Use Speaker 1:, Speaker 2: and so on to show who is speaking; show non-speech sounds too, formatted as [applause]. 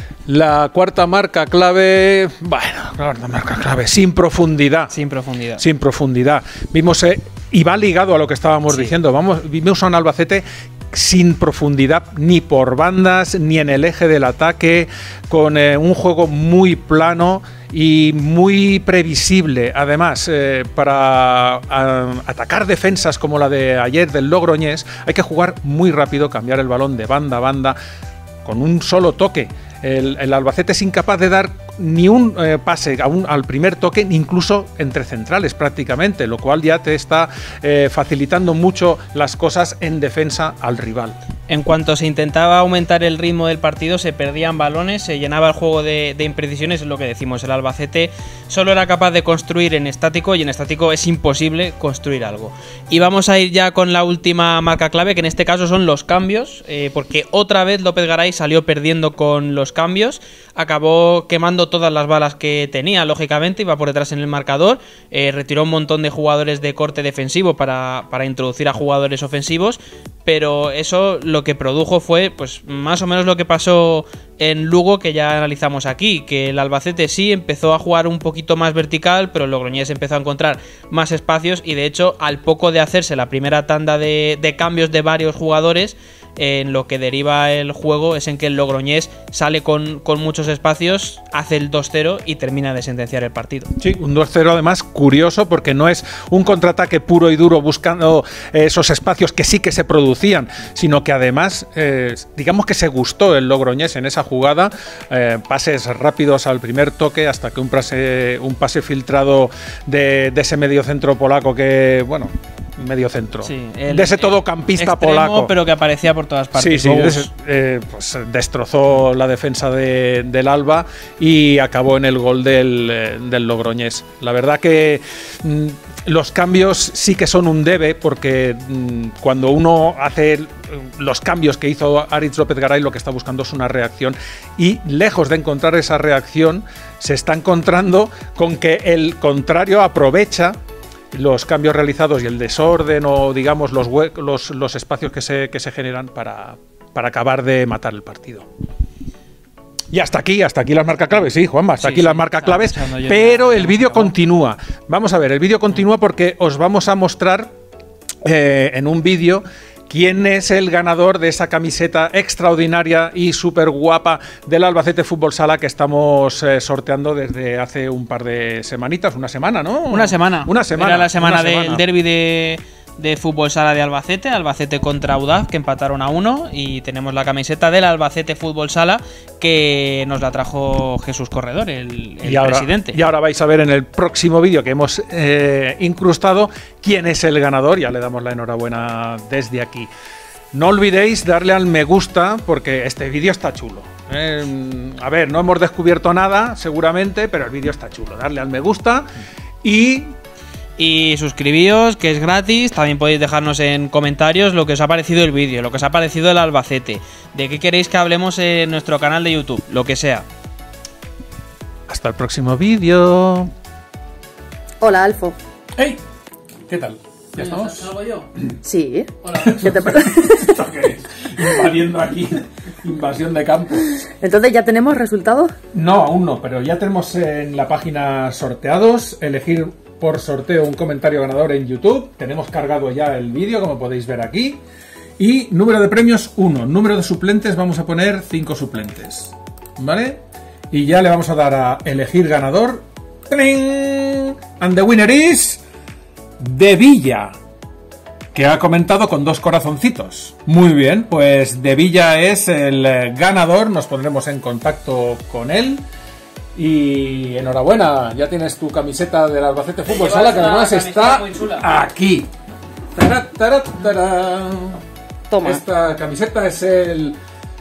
Speaker 1: La cuarta marca clave, bueno, la cuarta marca clave, sin profundidad.
Speaker 2: Sin profundidad.
Speaker 1: Sin profundidad. Vimos, eh, y va ligado a lo que estábamos sí. diciendo, vamos, vimos a un Albacete sin profundidad ni por bandas ni en el eje del ataque, con eh, un juego muy plano y muy previsible. Además, eh, para a, atacar defensas como la de ayer del Logroñés, hay que jugar muy rápido, cambiar el balón de banda a banda con un solo toque. El, Albacete es incapaz de dar ni un eh, pase al primer toque, incluso entre centrales prácticamente, lo cual ya te está eh, facilitando mucho las cosas en defensa al rival.
Speaker 2: En cuanto se intentaba aumentar el ritmo del partido, se perdían balones, se llenaba el juego de, imprecisiones, es lo que decimos. El Albacete solo era capaz de construir en estático y en estático es imposible construir algo. Y vamos a ir ya con la última marca clave, que en este caso son los cambios, eh, porque otra vez López Garay salió perdiendo con los cambios, acabó quemando todas las balas que tenía, lógicamente, iba por detrás en el marcador, eh, retiró un montón de jugadores de corte defensivo para, para introducir a jugadores ofensivos, pero eso lo que produjo fue pues más o menos lo que pasó en Lugo que ya analizamos aquí, que el Albacete sí empezó a jugar un poquito más vertical, pero el Logroñés empezó a encontrar más espacios y de hecho al poco de hacerse la primera tanda de, de cambios de varios jugadores, en lo que deriva el juego es en que el Logroñés sale con, muchos espacios, hace el 2-0 y termina de sentenciar el partido.
Speaker 1: Sí, un 2-0 además curioso porque no es un contraataque puro y duro buscando esos espacios que sí que se producían, sino que además, eh, digamos que se gustó el Logroñés en esa jugada, eh, pases rápidos al primer toque hasta que un pase, un pase filtrado de, de ese medio centro polaco que, bueno, medio centro. de ese todocampista polaco.
Speaker 2: Pero que aparecía por todas partes.
Speaker 1: Sí, sí, eh, pues destrozó la defensa del Alba y acabó en el gol del, eh, del Logroñés. La verdad que mm, los cambios sí que son un debe porque mm, cuando uno hace los cambios que hizo Aritz López Garay lo que está buscando es una reacción y lejos de encontrar esa reacción se está encontrando con que el contrario aprovecha los cambios realizados y el desorden o digamos los, los, los espacios que se, que se generan para, para acabar de matar el partido. Y hasta aquí, hasta aquí las marcas claves, sí, Juanma, hasta aquí las marcas claves, pero el vídeo continúa. Vamos a ver, el vídeo continúa porque os vamos a mostrar eh, en un vídeo quién es el ganador de esa camiseta extraordinaria y súper guapa del Albacete Fútbol Sala que estamos eh, sorteando desde hace un par de semanitas, una semana, ¿no?
Speaker 2: Una semana.
Speaker 1: Una semana.
Speaker 2: Era la semana del derby de de Fútbol Sala de Albacete, Albacete contra Audaz, que empataron a uno, y tenemos la camiseta del Albacete Fútbol Sala, que nos la trajo Jesús Corredor, el, presidente.
Speaker 1: Y ahora vais a ver en el próximo vídeo que hemos eh, incrustado quién es el ganador, ya le damos la enhorabuena desde aquí. No olvidéis darle al me gusta porque este vídeo está chulo. Eh, a ver, no hemos descubierto nada, seguramente, pero el vídeo está chulo. Darle al me gusta y
Speaker 2: y suscribíos, que es gratis. También podéis dejarnos en comentarios lo que os ha parecido el vídeo, lo que os ha parecido el Albacete, de qué queréis que hablemos en nuestro canal de YouTube, lo que sea.
Speaker 1: Hasta el próximo vídeo.
Speaker 3: Hola, Alfo.
Speaker 1: ¡Hey! ¿Qué tal? ¿Ya estamos?
Speaker 3: ¿Salgo yo? Sí.
Speaker 1: Hola. [laughs] ¿Qué te [laughs] Invadiendo aquí. Invasión de campo.
Speaker 3: Entonces, ¿ya tenemos resultados?
Speaker 1: No, aún no, pero ya tenemos en la página sorteados. Elegir por sorteo un comentario ganador en YouTube. Tenemos cargado ya el vídeo, como podéis ver aquí. Y número de premios 1. Número de suplentes vamos a poner 5 suplentes. ¿Vale? Y ya le vamos a dar a elegir ganador. And the winner is... De Villa. Que ha comentado con dos corazoncitos. Muy bien, pues De Villa es el ganador. Nos pondremos en contacto con él. Y enhorabuena, ya tienes tu camiseta del Albacete Fútbol Sala, que además está aquí. Toma. Esta camiseta es el